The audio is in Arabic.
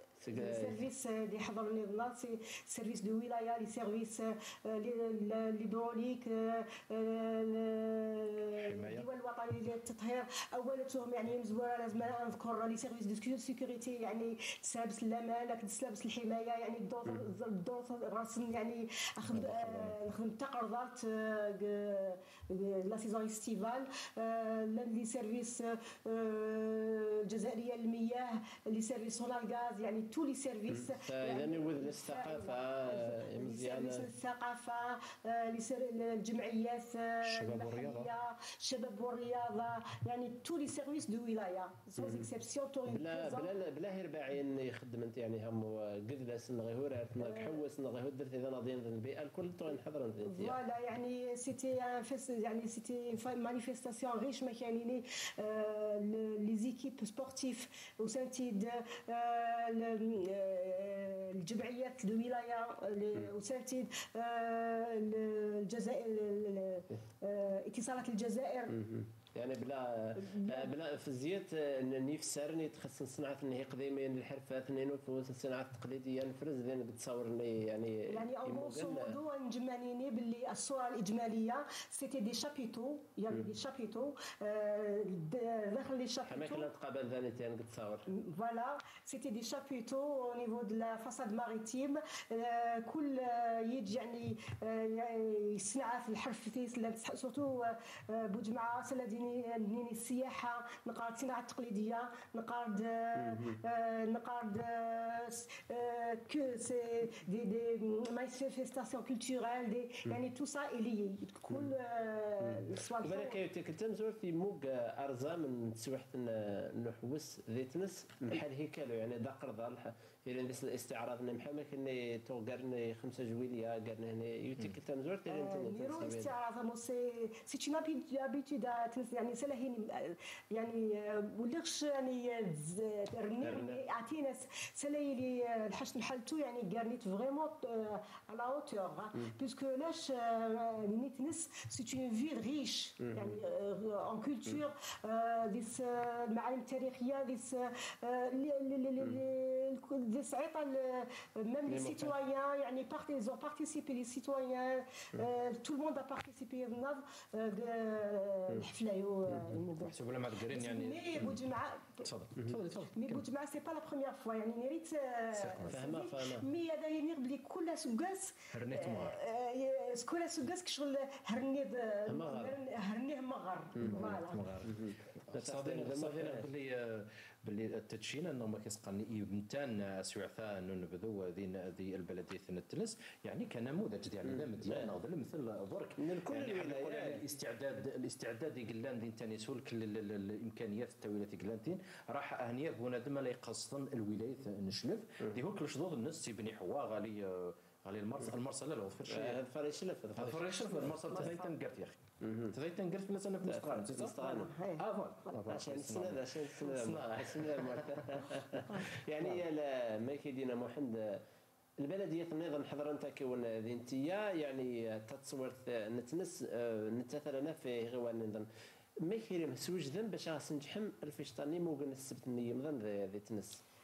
سيرفيس اللي حضرني الله سي سيرفيس دو ولايه لي سيرفيس ليدروليك الدول الوطنيه للتطهير اولتهم يعني مزوره لازم نذكر لي سيرفيس دو سيكوريتي يعني تسابس الامان تسابس الحمايه يعني الدور الدور راسم يعني نخدم نخدم تقرضات لا سيزون استيفال لي سيرفيس الجزائريه للمياه لي سيرفيس سولار غاز يعني تو لي سيرفيس اذا يوذ الثقافه مزيانه الثقافه الجمعيات الشباب والرياضه الشباب والرياضه يعني تو لي سيرفيس دو ولايه سوز اكسبسيون بلا بلا بلا هرباعين يخدم انت يعني هم قدلاس غيهور حوس غيهور درت اذا ناضين البيئه الكل تو نحضر فوالا يعني سيتي يعني سيتي مانيفيستاسيون ريش ما كاينين لي زيكيب سبورتيف وسانتيد الجمعيات الولاية وسانتيد الجزائر اتصالات الجزائر. يعني بلا بلا في الزيت نفسرني تخصص صناعة النهي قديمين الحرفات نينو في الصناعه التقليديه نفرز زين بتصور يعني يعني اونغوسو موضوع نجمانيني باللي الصورة الإجمالية سيتي دي شابيتو يعني دي شابيتو داخل لي شابيتو. حنا كنا نتقابل ثاني تان تصور فوالا. سيتي دي شابيتو أو نيفو دو لا فاساد ماريتيم كل يجي يعني يصنع في الحرف سورتو بوجمعة نيني السياحة نقارد الصناعه التقليدية نقارد نقارد كو سي دي دي مانيفيستاسيون كولتورال دي يعني تو سا الي كل بالك كنت مزور في موق آرزا من تسويحت نحوس ذيتنس بحال هيكالو يعني دا قرضه يعني بس الاستعراض محمد كني تو قرني خمسة جويلية قرني هنا. يوتيك تمزور ترين نيرو استعراض سي سي اون ابيتود يعني سلاهين يعني ولغش يعني رني عطينا سلايلي الحشن حالتو يعني قرنيت فريمون على اوتور بيسكو لاش نيت نس سي اون فيل ريش يعني اون كولتور ديس المعالم التاريخيه ديس des عيطه même les citoyens يعني ils ont participé les citoyens tout le monde a participé النهض الحفله محسوب ولا ما تقرين يعني مي بوجمعه تفضل تفضل تفضل مي بوجمعه سي با لا بروميير فوا يعني فاهمه مي هذا يعني بلي كل سكاس هرنيت مغار كل سكاس كشغل هرني هرنيه مغر فوالا صادق باللي باللي التدشين انه ما كيسقني يمتان سوعثا انه نبذو ذي ذي البلديه التلس يعني كنموذج يعني ذا مديان أو مثل برك. لكل يعني. الاستعداد الاستعداد يقلان دين تاني سول كل ال- ال- الإمكانيات التاويلات يقلانتين راح هنيا بنادم لا يقصدن الولاية نشلف. دي هو كل شذوذ الناس تيبني حوا غالي غالي المرسى المرسى لا لا شلف هذا هذا فريق فريق شوف المرسى تزايتن قرت يا أخي. قرت في لسنه في مستقارن. آه فوالا عشان السنة عشان السنة السنة يعني لا ما كيدينا محمد البلدية نظام حضر أنت كون ذنتيا يعني تتصور نتنس آه، نتثلنا في غوان نظام ما كيري مسوج ذن باش غاسنجحم الفشطاني موقن السبت النية مظن ذي تنس.